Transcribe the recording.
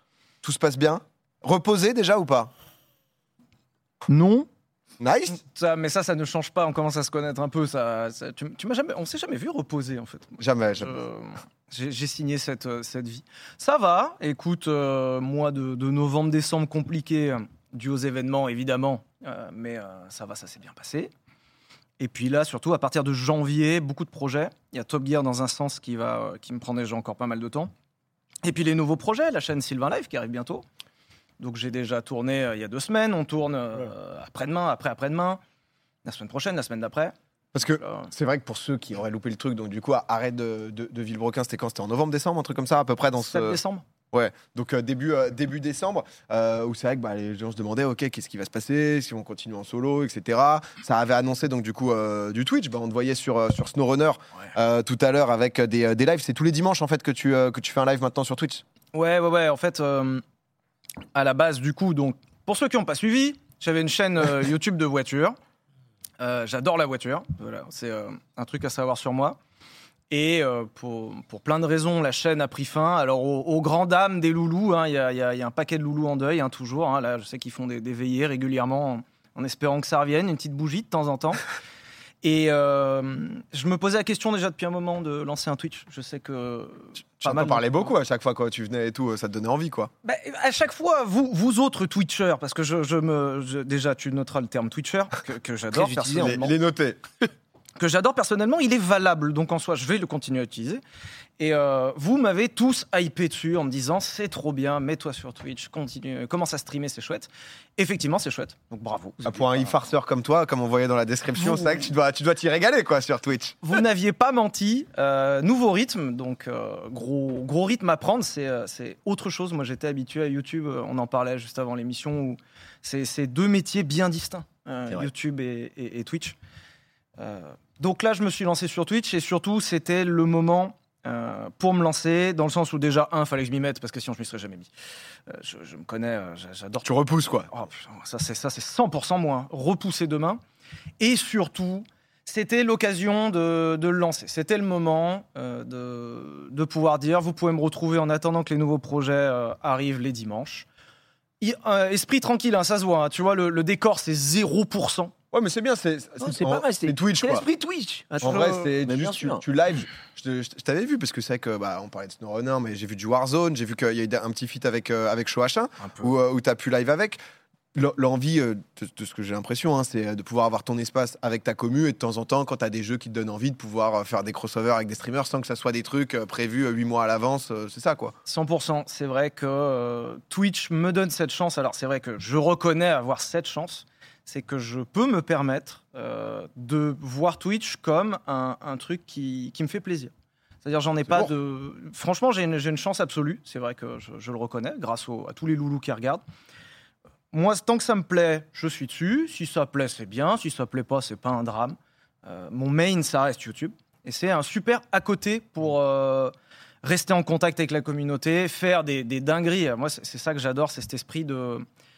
tout se passe bien. Reposé déjà ou pas Non, Nice. Ça, mais ça, ça ne change pas. On commence à se connaître un peu. Ça, ça- tu, tu m'as jamais, on s'est jamais vu reposer en fait. Jamais. jamais. Euh, J'ai j'ai signé cette, euh, cette vie. Ça va. Écoute, euh, mois de, de novembre-décembre compliqué, euh, dû aux événements évidemment, euh, mais euh, ça va, ça s'est bien passé. Et puis là, surtout à partir de janvier, beaucoup de projets. Il y a Top Gear dans un sens qui va, euh, qui me prend déjà encore pas mal de temps. Et puis les nouveaux projets, la chaîne Sylvain Live qui arrive bientôt. Donc j'ai déjà tourné euh, il y a deux semaines. On tourne euh, après-demain, après après-demain, la semaine prochaine, la semaine d'après. Parce que Euh, c'est vrai que pour ceux qui auraient loupé le truc, donc du coup arrêt de, de, de Villebrequin, c'était quand C'était en novembre, décembre, un truc comme ça à peu près dans 7 ce. décembre. Donc euh, début, euh, début décembre, euh, où c'est vrai que bah, les gens se demandaient, ok, qu'est-ce qui va se passer, si on continue en solo, etc. Ça avait annoncé donc du coup euh, du Twitch, Bah, on te voyait sur, euh, sur SnowRunner euh, tout à l'heure avec euh, des, euh, des lives, c'est tous les dimanches en fait que tu, euh, que tu fais un live maintenant sur Twitch. Ouais, ouais, ouais. En fait, euh, à la base, du coup, donc, pour ceux qui n'ont pas suivi, j'avais une chaîne euh, YouTube de voiture. Euh, J'adore la voiture. Voilà, c'est euh, un truc à savoir sur moi. Et euh, pour, pour plein de raisons, la chaîne a pris fin. Alors, aux, aux grandes dames des loulous, hein, il y, a, il y a- il y a un paquet de loulous en deuil, hein, toujours. hein. là, je sais qu'ils font des, des veillées régulièrement en, en espérant que ça revienne, une petite bougie de temps en temps. Et euh, je me posais la question déjà depuis un moment de lancer un Twitch. Je sais que. Tu pas en mal parlais d'entre- beaucoup à chaque fois quand tu venais et tout, euh, ça te donnait envie quoi. bah, à chaque fois, vous, vous autres Twitchers, parce que je, je me, je- déjà tu noteras le terme Twitcher que, que j'adore Très utilisé, personnellement, Il est noté. que j'adore personnellement, il est valable. Donc en soi, je vais le continuer à utiliser. Et euh, vous m'avez tous hypé dessus en me disant c'est trop bien, mets-toi sur Twitch, continue, commence à streamer, c'est chouette. Effectivement, c'est chouette. Donc bravo. Vous Ah, pour un aviez pas- e-farceur comme toi, comme on voyait dans la description, c'est vrai que tu dois tu dois t'y régaler quoi sur Twitch. Vous n'aviez pas menti. Euh, nouveau rythme, donc euh, gros, gros rythme à prendre, c'est euh, c'est autre chose. Moi, j'étais habitué à YouTube, euh, on en parlait juste avant l'émission, où c'est c'est deux métiers bien distincts, euh, C'est vrai. YouTube et, et- et Twitch. Euh, donc là, je me suis lancé sur Twitch et surtout, c'était le moment euh, pour me lancer, dans le sens où déjà, un, fallait que je m'y mette, parce que sinon, je m'y serais jamais mis. Euh, je, je me connais, euh, j'a- j'adore Tu repousses quoi. Oh, putain, ça c'est ça c'est 100% moins. Repousser hein. demain. Et surtout, c'était l'occasion de, de le lancer. C'était le moment euh, de, de pouvoir dire, vous pouvez me retrouver en attendant que les nouveaux projets euh, arrivent les dimanches. I- euh, esprit tranquille, hein, ça se voit. hein. tu vois, le, le décor c'est 0%. Ouais mais c'est bien, c'est Non, c'est pas mal, c'est- Twitch C'est quoi. l'esprit Twitch. En vrai, c'est Mais bien juste tu, sûr. tu live. Je, te- je te- je t'avais vu parce que c'est vrai que bah, on parlait de SnowRunner, mais j'ai vu du Warzone, j'ai vu qu'il y a eu un petit feat avec euh, avec Shoah où, euh, où t'as pu live avec. L'en- L'envie, euh, de, de ce que j'ai l'impression, hein, c'est de pouvoir avoir ton espace avec ta commu et de temps en temps, quand t'as des jeux qui te donnent envie de pouvoir euh, faire des crossovers avec des streamers sans que ça soit des trucs euh, prévus 8 mois à l'avance, euh, c'est ça quoi. 100%. C'est vrai que euh, Twitch me donne cette chance. Alors, c'est vrai que je reconnais avoir cette chance. C'est que je peux me permettre euh, de voir Twitch comme un, un truc qui, qui me fait plaisir. C'est-à-dire, j'en ai C'est pas lourd. de. Franchement, j'ai une, j'ai une chance absolue. C'est vrai que je, je le reconnais grâce au- à tous les loulous qui regardent. Moi, tant que ça me plaît, je suis dessus. Si ça plaît, c'est bien. Si ça plaît pas, c'est pas un drame. Euh, mon main, ça reste YouTube. Et c'est un super à côté pour euh, rester en contact avec la communauté, faire des, des dingueries. Moi, c'est c'est ça que j'adore, c'est cet esprit de. euh,